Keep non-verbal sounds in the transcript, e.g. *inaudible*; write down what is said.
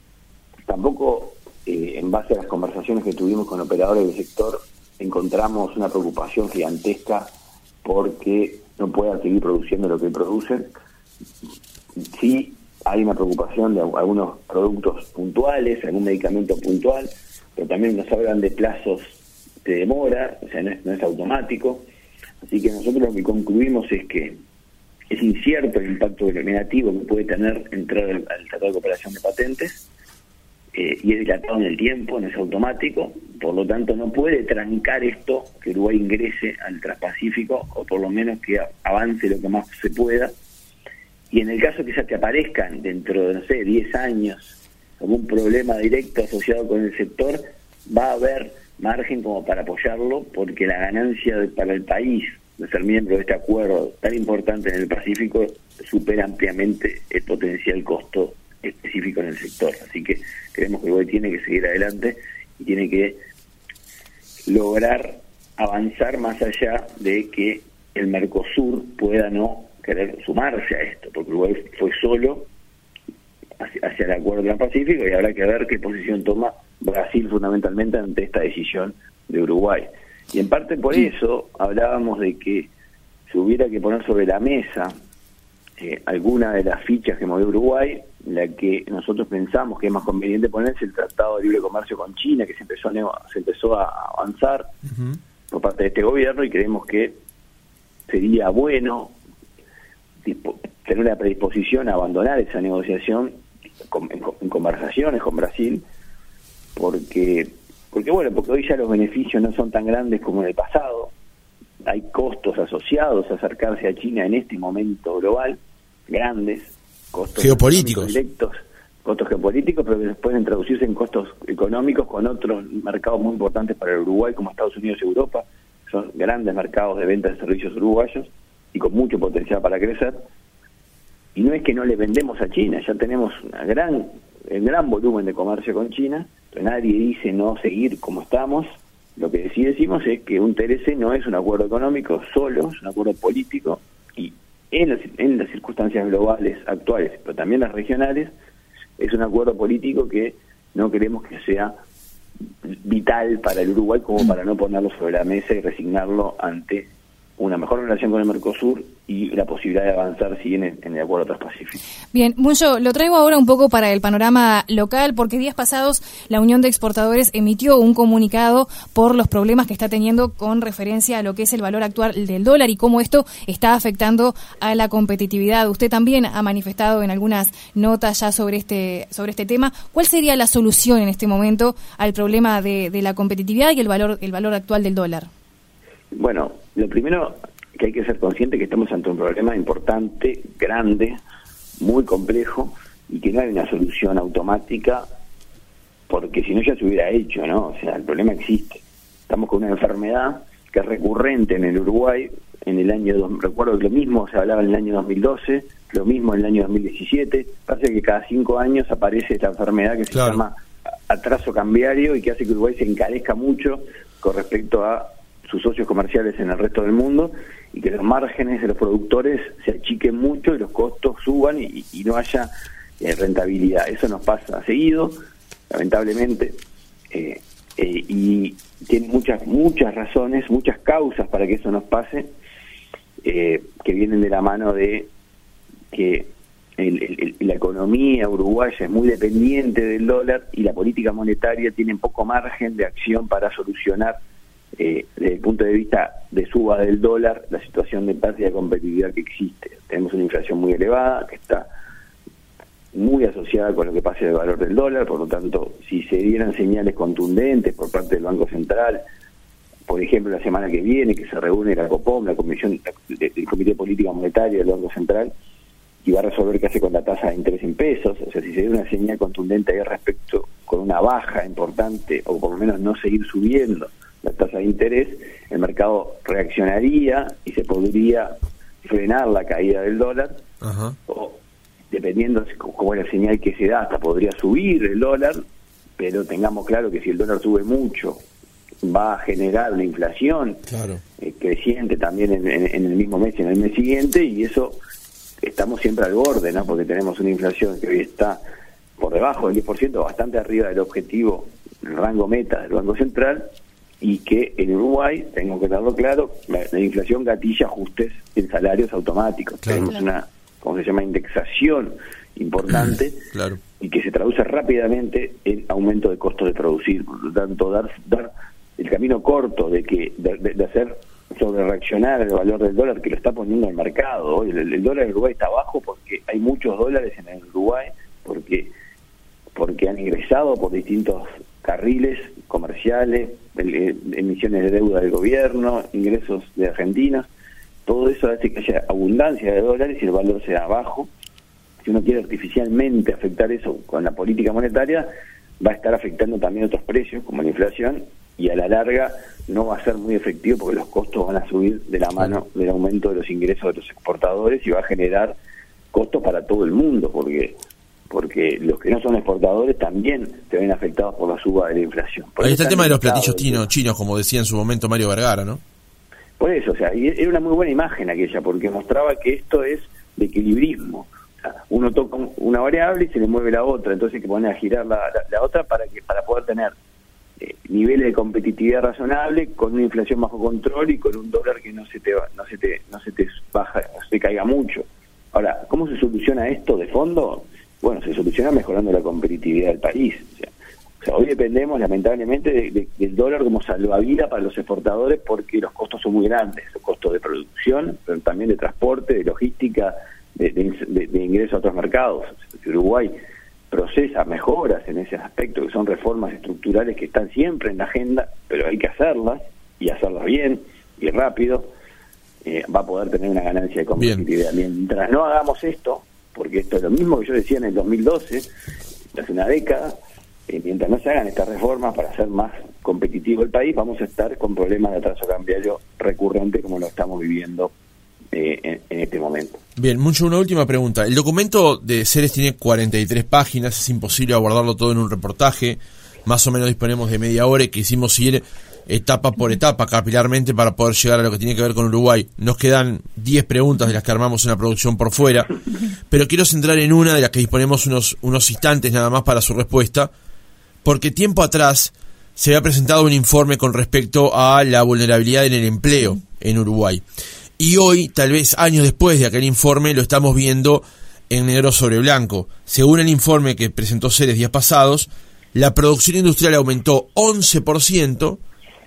Tampoco eh, en base a las conversaciones que tuvimos con operadores del sector, encontramos una preocupación gigantesca porque no puedan seguir produciendo lo que producen. Sí hay una preocupación de algunos productos puntuales, algún medicamento puntual, pero también nos hablan de plazos de demora, o sea, no es, automático. Así que nosotros lo que concluimos es que es incierto el impacto negativo que puede tener entrar al Tratado de Cooperación de Patentes eh, y es dilatado en el tiempo, no es automático, por lo tanto no puede trancar esto que Uruguay ingrese al Transpacífico o por lo menos que avance lo que más se pueda. Y en el caso que ya te aparezcan dentro de, no sé, 10 años un problema directo asociado con el sector, va a haber margen como para apoyarlo porque la ganancia para el país de ser miembro de este acuerdo tan importante en el Pacífico supera ampliamente el potencial costo específico en el sector. Así que creemos que Uruguay tiene que seguir adelante y tiene que lograr avanzar más allá de que el Mercosur pueda no querer sumarse a esto, porque Uruguay fue solo hacia, el acuerdo Pacífico y habrá que ver qué posición toma Brasil fundamentalmente ante esta decisión de Uruguay. Y en parte por eso hablábamos de que se hubiera que poner sobre la mesa eh, alguna de las fichas que movió Uruguay, la que nosotros pensamos que es más conveniente ponerse el Tratado de Libre Comercio con China, que se empezó a, se empezó a avanzar por parte de este gobierno y creemos que sería bueno tener una predisposición a abandonar esa negociación en, conversaciones con Brasil, porque, porque bueno, porque hoy ya los beneficios no son tan grandes como en el pasado, hay costos asociados a acercarse a China en este momento global, grandes, costos geopolíticos. Directos, costos geopolíticos, pero que pueden traducirse en costos económicos con otros mercados muy importantes para el Uruguay, como Estados Unidos y Europa. Son grandes mercados de venta de servicios uruguayos y con mucho potencial para crecer. Y no es que no le vendemos a China, ya tenemos una gran, un gran volumen de comercio con China, pero nadie dice no seguir como estamos. Lo que sí decimos es que un TLC no es un acuerdo económico solo, es un acuerdo político en las, en las circunstancias globales actuales, pero también las regionales, es un acuerdo político que no queremos que sea vital para el Uruguay como para no ponerlo sobre la mesa y resignarlo ante una mejor relación con el Mercosur y la posibilidad de avanzar si en el acuerdo transpacífico. Bien, mucho lo traigo ahora un poco para el panorama local, porque días pasados la Unión de Exportadores emitió un comunicado por los problemas que está teniendo con referencia a lo que es el valor actual del dólar y cómo esto está afectando a la competitividad. Usted también ha manifestado en algunas notas ya sobre este, sobre este tema. ¿Cuál sería la solución en este momento al problema de, de la competitividad y el valor, el valor actual del dólar? Bueno, lo primero que hay que ser consciente que estamos ante un problema importante, grande, muy complejo y que no hay una solución automática porque si no ya se hubiera hecho, ¿no? O sea, el problema existe. Estamos con una enfermedad que es recurrente en el Uruguay en el año, recuerdo que lo mismo se hablaba en el año 2012, lo mismo en el año 2017, parece que cada cinco años aparece esta enfermedad que se llama atraso cambiario y que hace que Uruguay se encarezca mucho con respecto a sus socios comerciales en el resto del mundo y que los márgenes de los productores se achiquen mucho y los costos suban y, no haya eh, rentabilidad. Eso nos pasa seguido, lamentablemente, eh, eh, y tiene muchas, muchas razones, muchas causas para que eso nos pase, que vienen de la mano de que la economía uruguaya es muy dependiente del dólar y la política monetaria tiene poco margen de acción para solucionar eh, desde el punto de vista de suba del dólar, la situación de pérdida de competitividad que existe. Tenemos una inflación muy elevada que está muy asociada con lo que pasa el valor del dólar, por lo tanto, si se dieran señales contundentes por parte del Banco Central, por ejemplo, la semana que viene, que se reúne la COPOM, la Comisión, el Comité Política Monetaria del Banco Central, y va a resolver qué hace con la tasa de interés en pesos, o sea, si se diera una señal contundente ahí respecto con una baja importante, o por lo menos no seguir subiendo, la tasa de interés, el mercado reaccionaría y se podría frenar la caída del dólar, o dependiendo de cómo es la señal que se da, hasta podría subir el dólar, pero tengamos claro que si el dólar sube mucho, va a generar una inflación eh, creciente también en, el mismo mes y en el mes siguiente, y eso estamos siempre al borde, ¿no? porque tenemos una inflación que hoy está por debajo del 10%, bastante arriba del objetivo, el rango meta del Banco Central, y que en Uruguay, tengo que darlo claro, la, inflación gatilla ajustes en salarios automáticos. Tenemos una, como se llama?, indexación importante *clears throat* y que se traduce rápidamente en aumento de costos de producir. Por lo tanto, dar, dar el camino corto de que de, hacer sobre reaccionar el valor del dólar que lo está poniendo el mercado. El, el, dólar en Uruguay está bajo porque hay muchos dólares en el Uruguay, porque porque han ingresado por distintos carriles comerciales, eh, emisiones de deuda del gobierno, ingresos de Argentina, todo eso hace que haya abundancia de dólares y el valor sea bajo. Si uno quiere artificialmente afectar eso con la política monetaria, va a estar afectando también otros precios, como la inflación, y a la larga no va a ser muy efectivo porque los costos van a subir de la mano del aumento de los ingresos de los exportadores y va a generar costos para todo el mundo, porque porque los que no son exportadores también se ven afectados por la suba de la inflación. Ahí está el tema de los platillos chinos, chinos, como decía en su momento Mario Vergara, ¿no? por eso, o sea, era una muy buena imagen aquella, porque mostraba que esto es de equilibrismo. uno toca una variable y se le mueve la otra, entonces hay que poner a girar la, otra para que para poder tener eh, niveles de competitividad razonable con una inflación bajo control y con un dólar que no se te no se te no se te baja, no se te caiga mucho. Ahora, ¿cómo se soluciona esto de fondo? Bueno, se soluciona mejorando la competitividad del país. O sea, hoy dependemos lamentablemente del dólar como salvavidas para los exportadores porque los costos son muy grandes, los costos de producción, pero también de transporte, de logística, de, ingreso a otros mercados. Uruguay procesa mejoras en ese aspecto, que son reformas estructurales que están siempre en la agenda, pero hay que hacerlas y hacerlas bien y rápido, eh, va a poder tener una ganancia de competitividad. Mientras no hagamos esto, porque esto es lo mismo que yo decía en el 2012, hace una década, eh, mientras no se hagan estas reformas para hacer más competitivo el país, vamos a estar con problemas de atraso cambiario recurrente como lo estamos viviendo eh, en, este momento. Bien, mucho una última pregunta. El documento de Ceres tiene 43 páginas, es imposible abordarlo todo en un reportaje. Más o menos disponemos de media hora y quisimos ir etapa por etapa, capilarmente, para poder llegar a lo que tiene que ver con Uruguay. Nos quedan 10 preguntas de las que armamos en la producción por fuera, *laughs* pero quiero centrar en una de las que disponemos unos, unos instantes nada más para su respuesta, porque tiempo atrás se había presentado un informe con respecto a la vulnerabilidad en el empleo en Uruguay. Y hoy, tal vez años después de aquel informe, lo estamos viendo en negro sobre blanco. Según el informe que presentó Ceres días pasados, la producción industrial aumentó 11%,